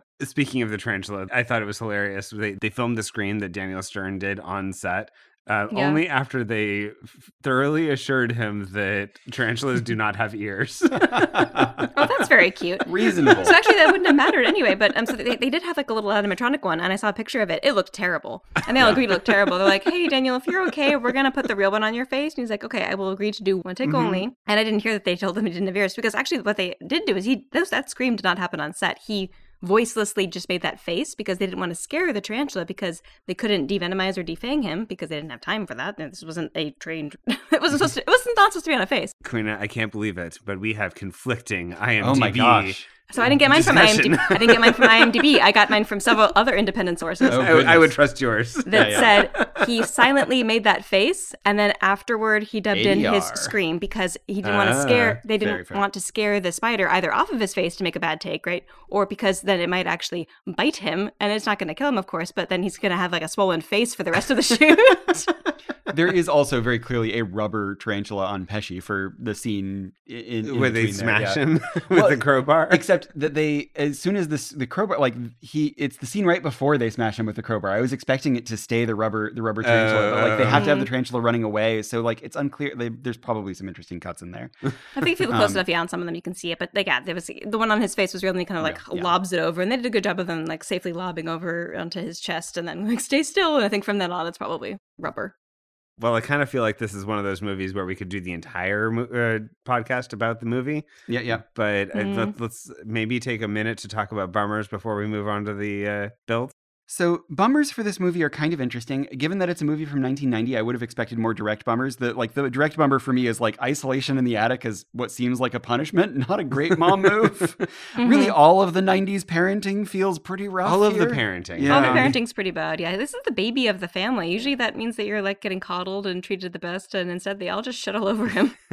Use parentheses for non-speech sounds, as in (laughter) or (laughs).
Speaking of the tarantula, I thought it was hilarious. They, they filmed the screen that Daniel Stern did on set Uh, Yeah. Only after they thoroughly assured him that tarantulas do not have (laughs) ears. (laughs) (laughs) Oh, that's very cute. Reasonable. So actually, that wouldn't have mattered anyway. But um, so they, they did have like a little animatronic one, and I saw a picture of it. It looked terrible, and they all agreed it looked terrible. They're like, "Hey, Daniel, if you're okay, we're gonna put the real one on your face." And he's like, "Okay, I will agree to do one take Mhm. only." And I didn't hear that they told him he didn't have ears because actually, what they did do is he those, that scream did not happen on set. He voicelessly just made that face because they didn't want to scare the tarantula because they couldn't devenomize or defang him because they didn't have time for that. And this wasn't a trained. (laughs) it wasn't supposed to. It wasn't not supposed to be on a face. Karina, I can't believe it, but we have conflicting IMDb. oh my gosh. So I didn't get mine from Discussion. IMDb. I didn't get mine (laughs) from IMDb. I got mine from several other independent sources Oh, I, I would goodness. trust yours. that yeah, said he silently made that face, and then afterward he dubbed in his ADR. scream because he didn't want to Ah, scare. They very didn't fair. want to scare the spider either off of his face to make a bad take, right? Or because then it might actually bite him, and it's not going to kill him, of course. But then he's going to have like a swollen face for the rest of the (laughs) shoot. There is also very clearly a rubber tarantula on Pesci for the scene i- in, in Where they between there, yeah. smash him (laughs) with Well, the crowbar. Except that they, as soon as this the crowbar, like he, it's the scene right before they smash him with the crowbar. I was expecting it to stay the rubber, the rubber tarantula, but like they have to have the tarantula running away. So like it's unclear. They, there's probably some interesting cuts in there. I think if you look close Um, enough, yeah, on some of them you can see it. But like, yeah, there was the one on his face was really kind of like Yeah, yeah. lobs it over, and they did a good job of them like safely lobbing over onto his chest, and then like stay still. And I think from then on, it's probably rubber. Well, I kind of feel like this is one of those movies where we could do the entire mo- uh, podcast about the movie, Yeah, yeah. but Mhm. uh, let, let's maybe take a minute to talk about bummers before we move on to the uh, build. So bummers for this movie are kind of interesting. Given that it's a movie from 1990, I would have expected more direct bummers. The like the direct bummer for me is like isolation in the attic is what seems like a punishment, (laughs) not a great mom move. Really, all of the 90s parenting feels pretty rough. All of the here. parenting. Yeah. Mm-hmm. All the Um, parenting's pretty bad. Yeah, this is the baby of the family. Usually that means that you're like getting coddled and treated the best, and instead they all just shit all over (laughs) him.